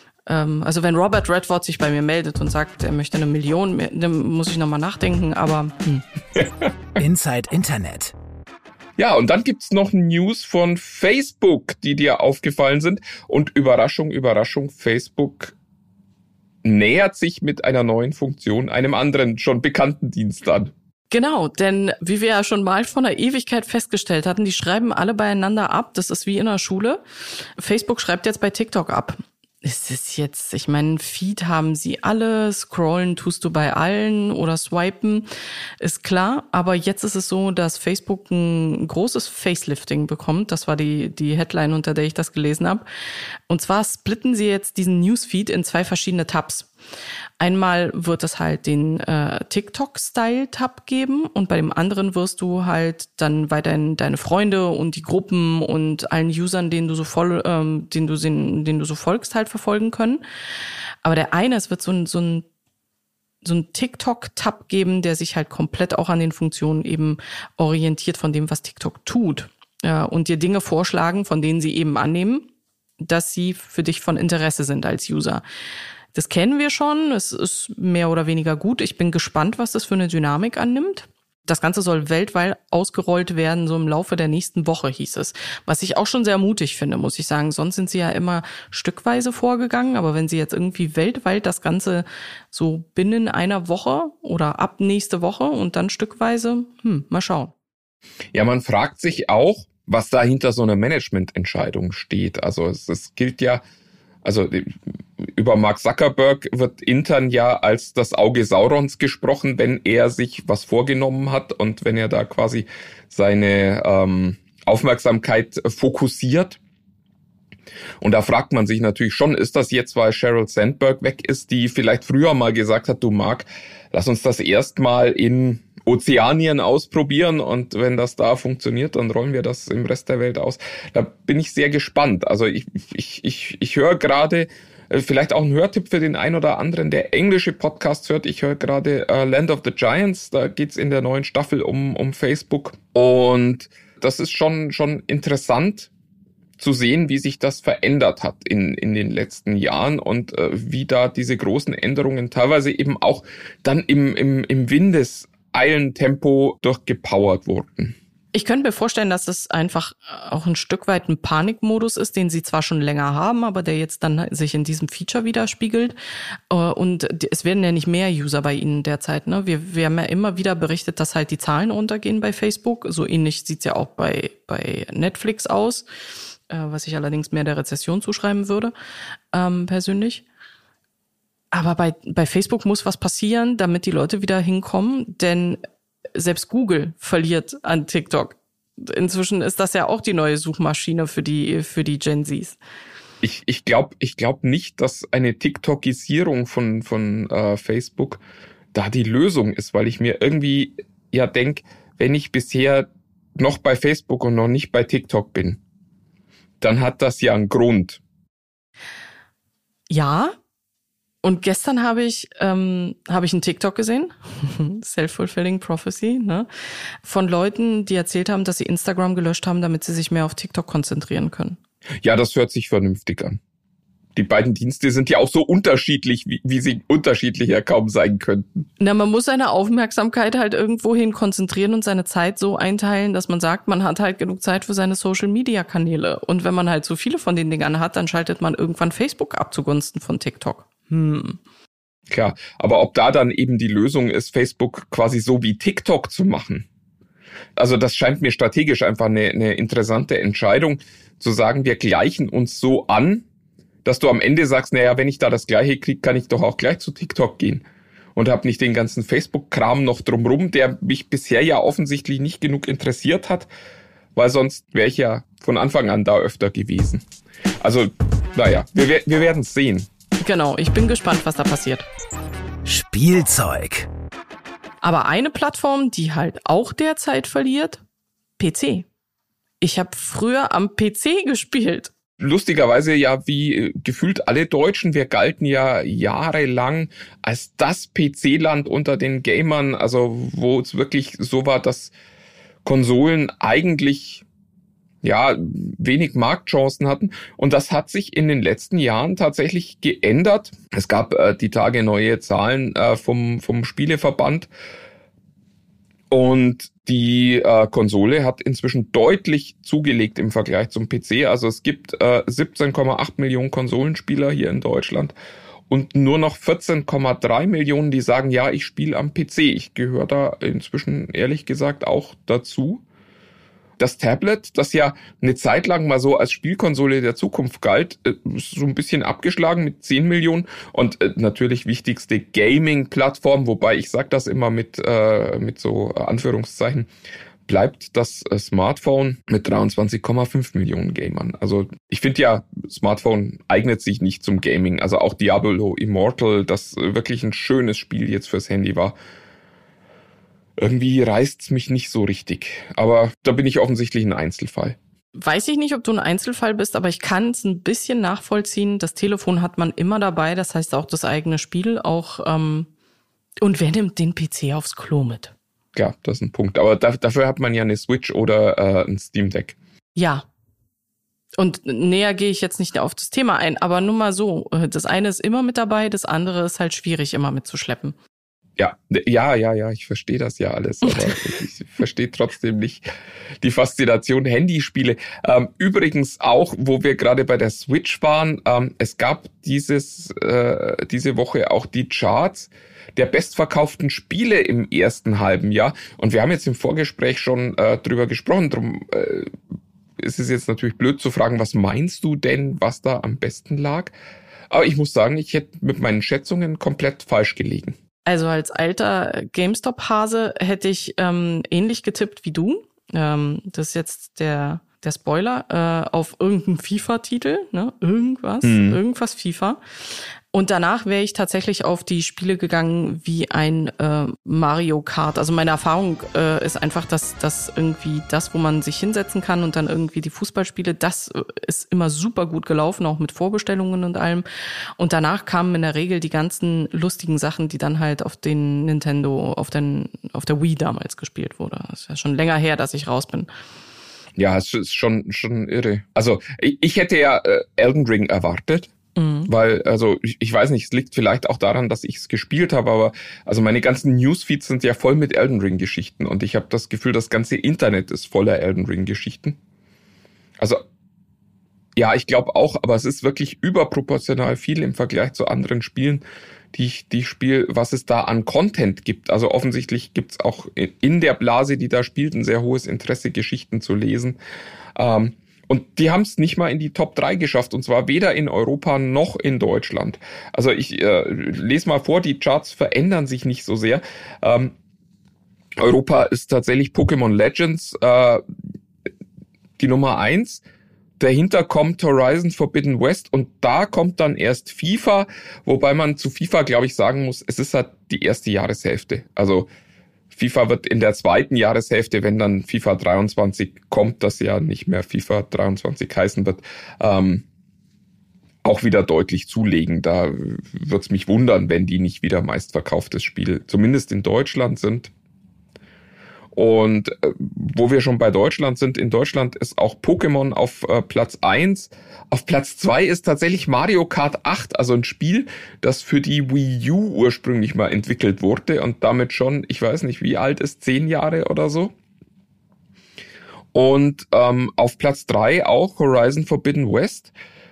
also wenn Robert Redford sich bei mir meldet und sagt, er möchte eine Million, dann muss ich nochmal nachdenken, aber. Hm. Inside Internet. Ja, und dann gibt's noch News von Facebook, die dir aufgefallen sind. Und Überraschung, Überraschung, Facebook nähert sich mit einer neuen Funktion einem anderen, schon bekannten Dienst an. Genau, denn wie wir ja schon mal vor einer Ewigkeit festgestellt hatten, die schreiben alle beieinander ab. Das ist wie in der Schule. Facebook schreibt jetzt bei TikTok ab ist es jetzt, ich meine, Feed haben sie alle, scrollen tust du bei allen oder swipen, ist klar. Aber jetzt ist es so, dass Facebook ein großes Facelifting bekommt. Das war die, die Headline, unter der ich das gelesen habe. Und zwar splitten sie jetzt diesen Newsfeed in zwei verschiedene Tabs. Einmal wird es halt den äh, TikTok-Style-Tab geben und bei dem anderen wirst du halt dann weiterhin deine Freunde und die Gruppen und allen Usern, denen du so voll, ähm, denen du denen du so folgst, halt verfolgen können. Aber der eine, es wird so ein, so ein so ein TikTok-Tab geben, der sich halt komplett auch an den Funktionen eben orientiert von dem, was TikTok tut. Ja, und dir Dinge vorschlagen, von denen sie eben annehmen, dass sie für dich von Interesse sind als User. Das kennen wir schon. Es ist mehr oder weniger gut. Ich bin gespannt, was das für eine Dynamik annimmt. Das Ganze soll weltweit ausgerollt werden, so im Laufe der nächsten Woche hieß es. Was ich auch schon sehr mutig finde, muss ich sagen. Sonst sind sie ja immer stückweise vorgegangen. Aber wenn sie jetzt irgendwie weltweit das Ganze so binnen einer Woche oder ab nächste Woche und dann stückweise, hm, mal schauen. Ja, man fragt sich auch, was da hinter so einer Managemententscheidung steht. Also es, es gilt ja, also über Mark Zuckerberg wird intern ja als das Auge Saurons gesprochen, wenn er sich was vorgenommen hat und wenn er da quasi seine ähm, Aufmerksamkeit fokussiert. Und da fragt man sich natürlich schon, ist das jetzt, weil Sheryl Sandberg weg ist, die vielleicht früher mal gesagt hat, du Mark, lass uns das erstmal in Ozeanien ausprobieren und wenn das da funktioniert, dann rollen wir das im Rest der Welt aus. Da bin ich sehr gespannt. Also ich, ich, ich, ich höre gerade, äh, vielleicht auch ein Hörtipp für den ein oder anderen, der englische Podcasts hört. Ich höre gerade uh, Land of the Giants, da geht's in der neuen Staffel um, um Facebook. Und das ist schon, schon interessant zu sehen, wie sich das verändert hat in, in den letzten Jahren und äh, wie da diese großen Änderungen teilweise eben auch dann im, im, im Windeseilentempo durchgepowert wurden. Ich könnte mir vorstellen, dass es einfach auch ein Stück weit ein Panikmodus ist, den sie zwar schon länger haben, aber der jetzt dann sich in diesem Feature widerspiegelt. Äh, und es werden ja nicht mehr User bei ihnen derzeit. Ne? Wir, wir haben ja immer wieder berichtet, dass halt die Zahlen runtergehen bei Facebook. So ähnlich sieht's ja auch bei, bei Netflix aus, äh, was ich allerdings mehr der Rezession zuschreiben würde, ähm, persönlich. Aber bei, bei Facebook muss was passieren, damit die Leute wieder hinkommen, denn selbst Google verliert an TikTok. Inzwischen ist das ja auch die neue Suchmaschine für die, für die Gen Zs. Ich, ich glaube ich glaub nicht, dass eine TikTokisierung von, von äh, Facebook da die Lösung ist, weil ich mir irgendwie ja denk, wenn ich bisher noch bei Facebook und noch nicht bei TikTok bin, dann hat das ja einen Grund. Ja, und gestern habe ich ähm, habe ich einen TikTok gesehen, self-fulfilling prophecy, ne, von Leuten, die erzählt haben, dass sie Instagram gelöscht haben, damit sie sich mehr auf TikTok konzentrieren können. Ja, das hört sich vernünftig an die beiden Dienste sind ja auch so unterschiedlich, wie, wie sie unterschiedlicher kaum sein könnten. Na, man muss seine Aufmerksamkeit halt irgendwohin konzentrieren und seine Zeit so einteilen, dass man sagt, man hat halt genug Zeit für seine Social Media Kanäle. Und wenn man halt so viele von den Dingern hat, dann schaltet man irgendwann Facebook ab zugunsten von TikTok. Hm. Klar, aber ob da dann eben die Lösung ist, Facebook quasi so wie TikTok zu machen. Also das scheint mir strategisch einfach eine, eine interessante Entscheidung, zu sagen, wir gleichen uns so an, dass du am Ende sagst, naja, wenn ich da das Gleiche kriege, kann ich doch auch gleich zu TikTok gehen. Und habe nicht den ganzen Facebook-Kram noch drumrum, der mich bisher ja offensichtlich nicht genug interessiert hat, weil sonst wäre ich ja von Anfang an da öfter gewesen. Also, naja, wir, wir werden es sehen. Genau, ich bin gespannt, was da passiert. Spielzeug. Aber eine Plattform, die halt auch derzeit verliert, PC. Ich habe früher am PC gespielt. lustigerweise ja wie äh, gefühlt alle Deutschen, wir galten ja jahrelang als das PC-Land unter den Gamern, also wo es wirklich so war, dass Konsolen eigentlich ja, wenig Marktchancen hatten. Und das hat sich in den letzten Jahren tatsächlich geändert. Es gab äh, die Tage neue Zahlen äh, vom, vom Spieleverband. Und die äh, Konsole hat inzwischen deutlich zugelegt im Vergleich zum PC. Also es gibt äh, 17,8 Millionen Konsolenspieler hier in Deutschland und nur noch 14,3 Millionen, die sagen, ja, ich spiele am PC. Ich gehöre da inzwischen ehrlich gesagt auch dazu das Tablet, das ja eine Zeit lang mal so als Spielkonsole der Zukunft galt, äh, so ein bisschen abgeschlagen mit 10 Millionen und äh, natürlich wichtigste Gaming-Plattform, wobei ich sage das immer mit, äh, mit so Anführungszeichen, bleibt das Smartphone mit 23,5 Millionen Gamern. Also ich finde ja, Smartphone eignet sich nicht zum Gaming. Also auch Diablo Immortal, das wirklich ein schönes Spiel jetzt fürs Handy war, irgendwie reißt's mich nicht so richtig. Aber da bin ich offensichtlich ein Einzelfall. Weiß ich nicht, ob du ein Einzelfall bist, aber ich kann es ein bisschen nachvollziehen. Das Telefon hat man immer dabei, das heißt auch das eigene Spiel, auch ähm, und wer nimmt den PC aufs Klo mit? Ja, das ist ein Punkt. Aber da, dafür hat man ja eine Switch oder äh, ein Steam Deck. Ja. Und näher gehe ich jetzt nicht auf das Thema ein, aber nur mal so. Äh, das eine ist immer mit dabei, das andere ist halt schwierig immer mitzuschleppen. Ja, ja, ja, ja, ich verstehe das ja alles, aber ich verstehe trotzdem nicht die Faszination Handyspiele. Ähm, übrigens auch, wo wir gerade bei der Switch waren, ähm, es gab dieses äh, diese Woche auch die Charts der bestverkauften Spiele im ersten halben Jahr. Und wir haben jetzt im Vorgespräch schon äh, drüber gesprochen. Drum äh, ist es jetzt natürlich blöd zu fragen, was meinst du denn, was da am besten lag? Aber ich muss sagen, ich hätte mit meinen Schätzungen komplett falsch gelegen. Also als alter GameStop-Hase hätte ich ähm, ähnlich getippt wie du. Ähm, das ist jetzt der, der Spoiler äh, auf irgendeinem FIFA-Titel, ne? Irgendwas, mhm. irgendwas FIFA. Und danach wäre ich tatsächlich auf die Spiele gegangen wie ein äh, Mario Kart. Also meine Erfahrung äh, ist einfach, dass dass irgendwie das, wo man sich hinsetzen kann und dann irgendwie die Fußballspiele, das äh, ist immer super gut gelaufen, auch mit Vorbestellungen und allem. Und danach kamen in der Regel die ganzen lustigen Sachen, die dann halt auf den Nintendo, auf den auf der Wii damals gespielt wurde. Das ist ja schon länger her, dass ich raus bin. Ja, es ist schon schon irre. Also ich, ich hätte ja äh, Elden Ring erwartet Mhm. Weil, also ich, ich, weiß nicht, es liegt vielleicht auch daran, dass ich es gespielt habe, aber also meine ganzen Newsfeeds sind ja voll mit Elden Ring-Geschichten und ich habe das Gefühl, das ganze Internet ist voller Elden Ring-Geschichten. Also ja, ich glaube auch, aber es ist wirklich überproportional viel im Vergleich zu anderen Spielen, die ich, die ich spiele, was es da an Content gibt. Also offensichtlich gibt's auch in der Blase, die da spielt, ein sehr hohes Interesse, Geschichten zu lesen. Ähm, und die haben es nicht mal in die Top 3 geschafft, und zwar weder in Europa noch in Deutschland. Also ich äh, lese mal vor, die Charts verändern sich nicht so sehr. Ähm, Europa ist tatsächlich Pokémon Legends äh, die Nummer 1. Dahinter kommt Horizon Forbidden West und da kommt dann erst FIFA, wobei man zu FIFA, glaube ich, sagen muss, es ist halt die erste Jahreshälfte. Also FIFA wird in der zweiten Jahreshälfte, wenn dann FIFA 23 kommt, das ja nicht mehr FIFA 23 heißen wird, ähm, auch wieder deutlich zulegen. Da wird es mich wundern, wenn die nicht wieder meistverkauftes Spiel, zumindest in Deutschland sind. Und äh, wo wir schon bei Deutschland sind, in Deutschland ist auch Pokémon auf äh, Platz eins. Auf Platz zwei ist tatsächlich Mario Kart 8, also ein Spiel, das für die Wii U ursprünglich mal entwickelt wurde und damit schon, ich weiß nicht, wie alt ist, zehn Jahre oder so. Und ähm, auf Platz drei auch Horizon Forbidden West.